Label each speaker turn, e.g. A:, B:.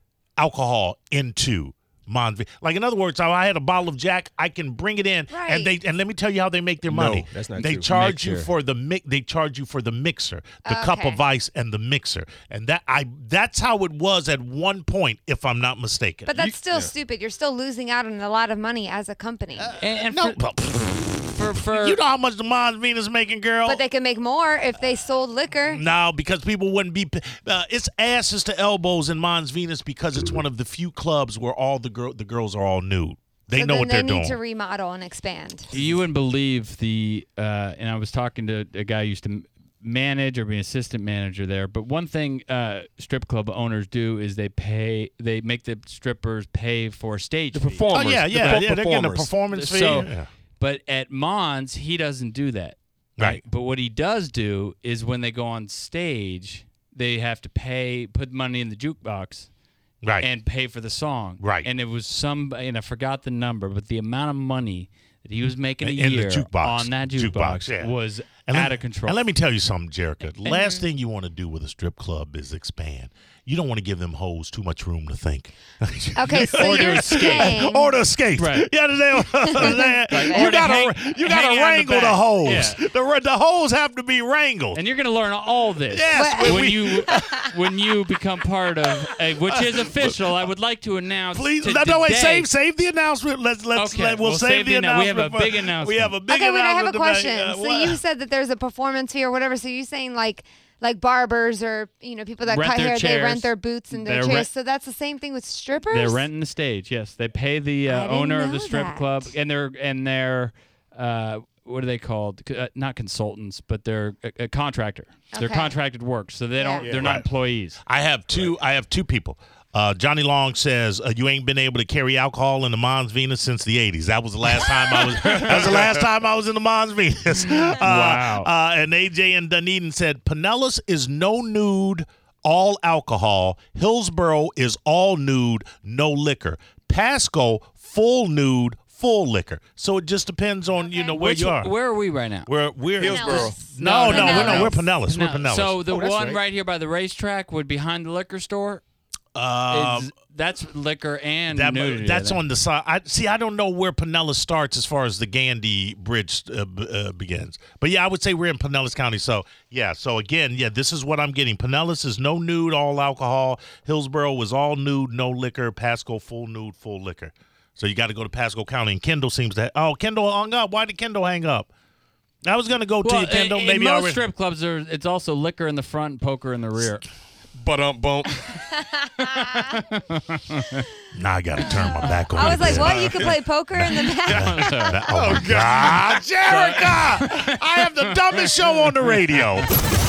A: alcohol into Mon like in other words, how I had a bottle of Jack, I can bring it in, and
B: Right.
A: they and let me tell you how they make their money.
C: that's not
A: they
C: true.
A: charge you
C: Mixer.
A: for the mi- they charge you for the mixer, the cup
B: Okay.
A: of ice, and the mixer, and that I that's how it was at one point, if I'm not mistaken.
B: But that's still stupid. You're still losing out on a lot of money as a company.
A: Uh,
D: And, and
A: no,
D: for, for, for
A: you know how much the Mons Venus making, girl.
B: but they could make more if they sold liquor.
A: No, because people wouldn't be. Uh, it's asses to elbows in Mons Venus because it's one of the few clubs where all the girl the girls are all nude. They
B: so
A: know
B: then
A: what
B: they
A: they're
B: need
A: doing.
B: to remodel and expand.
D: You wouldn't believe the, uh, and I was talking to a guy who used to m- manage or be an assistant manager there. But one thing uh, strip club owners do is they pay, they make the strippers pay for stage.
C: The
D: fee.
A: oh
C: performers.
A: yeah, yeah,
C: the
A: yeah. They're getting a
C: performers.
A: performance fee.
D: So,
A: Yeah.
D: but at Mons, he doesn't do that.
A: Right.
D: But what he does do is when they go on stage, they have to pay, put money in the jukebox,
A: Right.
D: and pay for the song.
A: Right.
D: And it was some, and I forgot the number, but the amount of money that he was making a
A: In the
D: year
A: jukebox.
D: on that
A: Jukebox,
D: jukebox,
A: yeah.
D: was
A: And
D: out
A: let-
D: of control.
A: And let me tell you something, Jerica.
B: Mm-hmm.
A: Last thing you want to do with a strip club is expand. You don't want to give them hoes too much room to think.
B: Okay, so
D: Or to
B: you're
D: escape.
B: saying
A: or to escape.
D: Right.
A: You understand what I'm saying? you
D: or to
A: gotta
D: hang-
A: you gotta
D: hang out in the
A: wrangle the,
D: back.
A: hoes.
D: Yeah.
A: The re- the hoes have to be wrangled.
D: and you're going to learn all this
A: Yes, Well-
D: when you when you become part of, a, which is official. I would like to announce.
A: Please,
D: to
A: no, no, wait,
D: today-
A: save, save the announcement. Let's, let's,
D: Okay,
A: let, we'll,
D: we'll
A: save,
D: save
A: the
D: the annou- we
A: announcement.
D: have a
A: for-
D: big announcement.
A: We have a big
B: okay, wait, I have a
A: announcement
B: question.
A: today. Uh,
B: so
A: what?
B: you said that there's a performance fee or whatever. So you're saying like like barbers or you know people that
D: Rent
B: cut
D: their
B: hair, they
D: chairs.
B: rent their boots and their
D: They're
B: chairs.
D: rent-
B: so that's the same thing with strippers.
D: They're renting the stage. Yes, they pay the
B: I
D: uh,
B: didn't
D: owner of the
B: know
D: strip
B: that.
D: club, and they're and they're uh, what are they called? C- Uh, not consultants, but they're a, a contractor. They're
B: Okay.
D: contracted work, so they don't.
B: Yeah.
D: They're
A: Right.
D: not employees.
A: I have two. I have two people. Uh, Johnny Long says uh, you ain't been able to carry alcohol in the Mons Venus since the '80s. That was the last time I was. that was the last time I was in the Mons Venus. Uh,
D: Wow.
A: Uh, and AJ and Dunedin said Pinellas is no nude, all alcohol. Hillsboro is all nude, no liquor. Pasco full nude, full liquor. So it just depends on you know where
D: Which-
A: you are.
D: Where are we right now?
A: we're we're
C: Hillsboro.
A: No, no,
B: No,
A: we're not. We're
B: Pinellas.
A: Pinellas. We're
D: No,
A: Pinellas.
D: So the
C: Oh,
D: one
C: that's
D: right.
C: right.
D: here by the racetrack would behind the liquor store.
A: um,
D: is- that's liquor and
A: That,
D: nudity. I
A: that's
D: think.
A: on the side. I see. I don't know where Pinellas starts as far as the Gandhi Bridge uh, b- uh, begins, but yeah, I would say we're in Pinellas County. So yeah. So again, yeah, this is what I'm getting. Pinellas is no nude, all alcohol. Hillsboro was all nude, no liquor. Pasco full nude, full liquor. So you got to go to Pasco County, and Kendall seems to. oh, Kendall hung up. Why did Kendall hang up? I was gonna go to you,
D: Well, in,
A: Kendall.
D: in
A: Maybe I
D: most
A: already-
D: strip clubs, there, it's also liquor in the front, poker in the rear.
C: But um, bump.
A: Nah, I gotta turn my back on.
B: I was
A: it,
B: like,
A: man.
B: what? You could play poker in the back.
A: That- oh, my God, Jerica! I have the dumbest show on the radio.